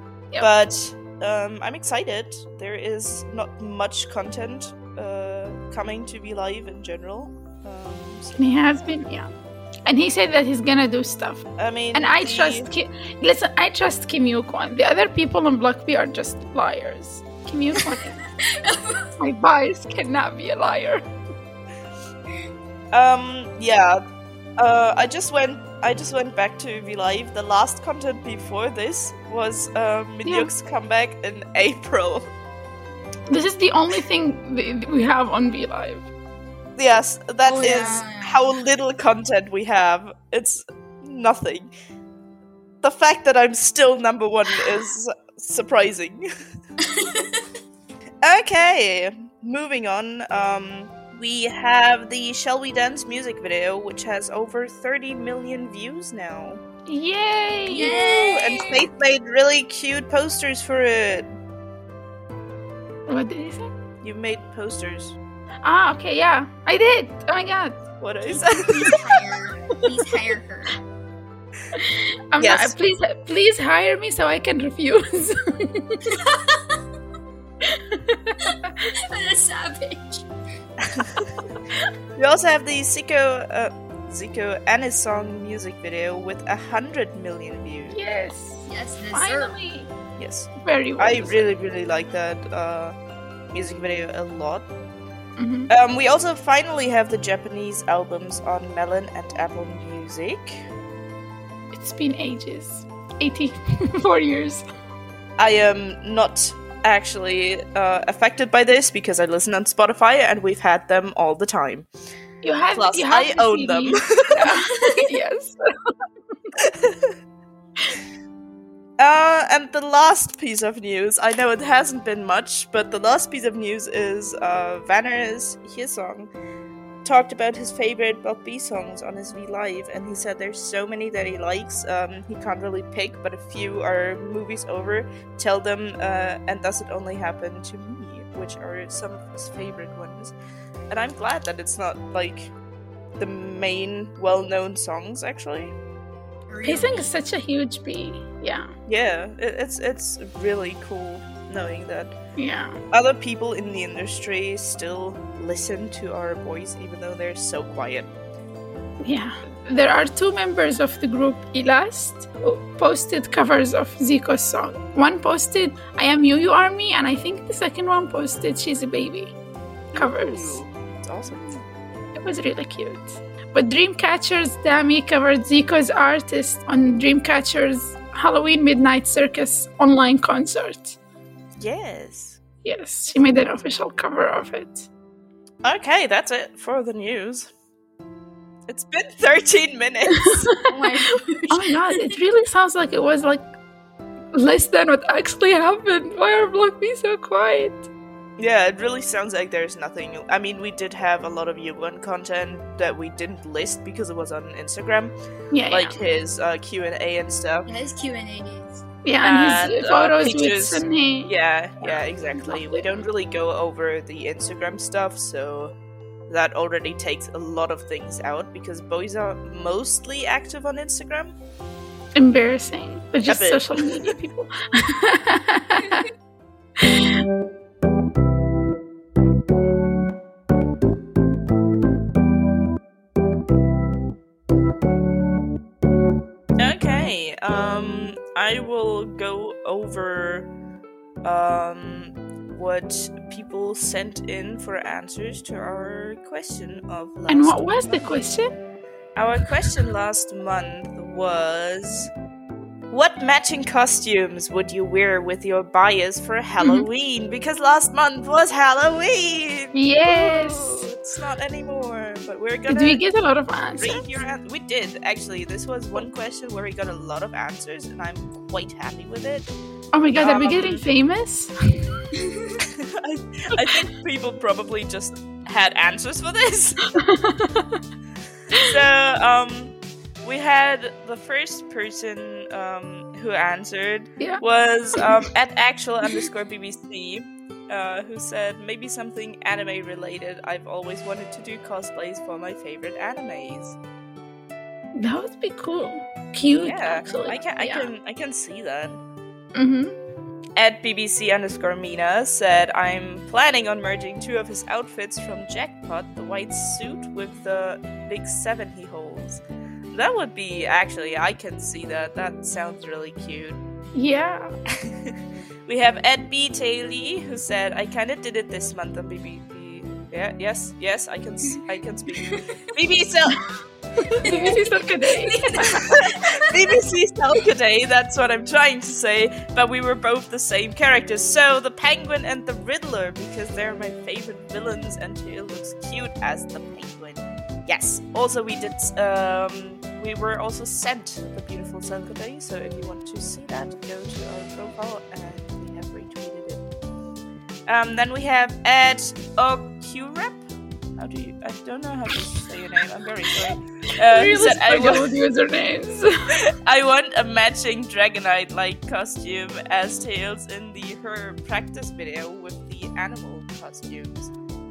Yep. But um, I'm excited. There is not much content uh, coming to V Live in general. Um, so- And he has been, yeah. And he said that he's gonna do stuff. I mean, And I the- trust Kim. Listen, I trust Kim Yukon. The other people on Block B are just liars. Kim Yukon, my bias cannot be a liar. Um, yeah. Uh, I just went. I just went back to V Live. The last content before this was uh, Minyuk's comeback in April. This is the only thing th- we have on Be Live. Yes, that is Oh, yeah. how little content we have. It's nothing. The fact that I'm still number one is surprising. okay, moving on. Um, we have the Shall We Dance music video, which has over 30 million views now. Yay! Yay! And Faith made really cute posters for it. What did he say? You made posters. Ah, okay, yeah, I did. Oh my god, What I Please, said. please hire, please hire her. I'm Yes. not- please, please hire me so I can refuse. What a savage. We also have the Zico, uh, Zico Annie song music video with a hundred million views. yes, Yes, this finally, Yes, very well. I really, really like that uh, music video a lot. Mhm. Um, we also finally have the Japanese albums on Melon and Apple Music. It's been ages, 84 years. I am not actually uh, affected by this because I listen on Spotify and we've had them all the time. You have, Plus, you have I the own CD. them. Yeah. yes. Uh, and the last piece of news, I know it hasn't been much, but the last piece of news is uh, Vanner's Hillsong talked about his favorite Bob B songs on his V Live, and he said there's so many that he likes, um, he can't really pick, but a few are movies over, tell them, uh, and does it only happen to me, which are some of his favorite ones. And I'm glad that it's not like the main well known songs, actually. Pacing is such a huge B. Yeah. Yeah, it, it's it's really cool knowing that Yeah. other people in the industry still listen to our voice even though they're so quiet. Yeah. There are two members of the group Elast who posted covers of Zico's song. One posted I Am You You Are Me, and I think the second one posted She's a Baby covers. Ooh, It's awesome. It was really cute. But Dreamcatcher's Dami covered Zico's artist on Dreamcatcher's Halloween Midnight Circus online concert. Yes. Yes, she made an official cover of it. Okay, that's it for the news. It's been 13 minutes. Oh my Oh gosh. my god, it really sounds like it was like less than what actually happened. Why are Block B so quiet? yeah, it really sounds like there's nothing. I mean, we did have a lot of Yuan content that we didn't list because it was on Instagram, Yeah, like his uh, Q&A and stuff. Yeah, his Q and A's. yeah. yeah and, and, his uh, photos pictures. with Sunny. Yeah, yeah, exactly. We don't really go over the Instagram stuff, so that already takes a lot of things out because boys are mostly active on Instagram. Embarrassing. They're just bit. social media people. Okay, um, I will go over um, what people sent in for answers to our question of last and what was the question? Our question last month was what matching costumes would you wear with your bias for Halloween? Because last month was Halloween. Yes. Ooh, it's not anymore, but we're Did gonna we get a lot of answers? read your an- We did actually. This was one question where we got a lot of answers, and I'm quite happy with it. Oh my god, are we Um, getting famous? I, I think people probably just had answers for this. so, um, we had the first person um, who answered Yeah. was um, at actual underscore BBC. uh, who said maybe something anime related. I've always wanted to do cosplays for my favorite animes. That would be cool. Cute, yeah, actually. I can, I yeah. can, I can see that. Mm-hmm. At BBC underscore Mina said, I'm planning on merging two of his outfits from Jackpot, the white suit with the big seven he holds. That would be actually, I can see that. That sounds really cute. Yeah. We have Ed B. Taylor who said, "I kind of did it this month on BBB." Yeah, yes, yes, I can, s- I can speak. BBC, Sel- BBC Saturday. BBC Selka Day. That's what I'm trying to say. But we were both the same characters, so the Penguin and the Riddler, because they're my favorite villains, and she looks cute as the Penguin. Yes. Also, we did. Um, we were also sent the beautiful Selka Day. So if you want to see that, go to our profile, and we have retweeted it. Um, then we have Ed Okurep. How do you? I don't know how to say your name. I'm very sorry. Uh, we he really said, I, struggle want, with usernames. I want a matching Dragonite like costume as Tails in the her practice video with the animal costumes.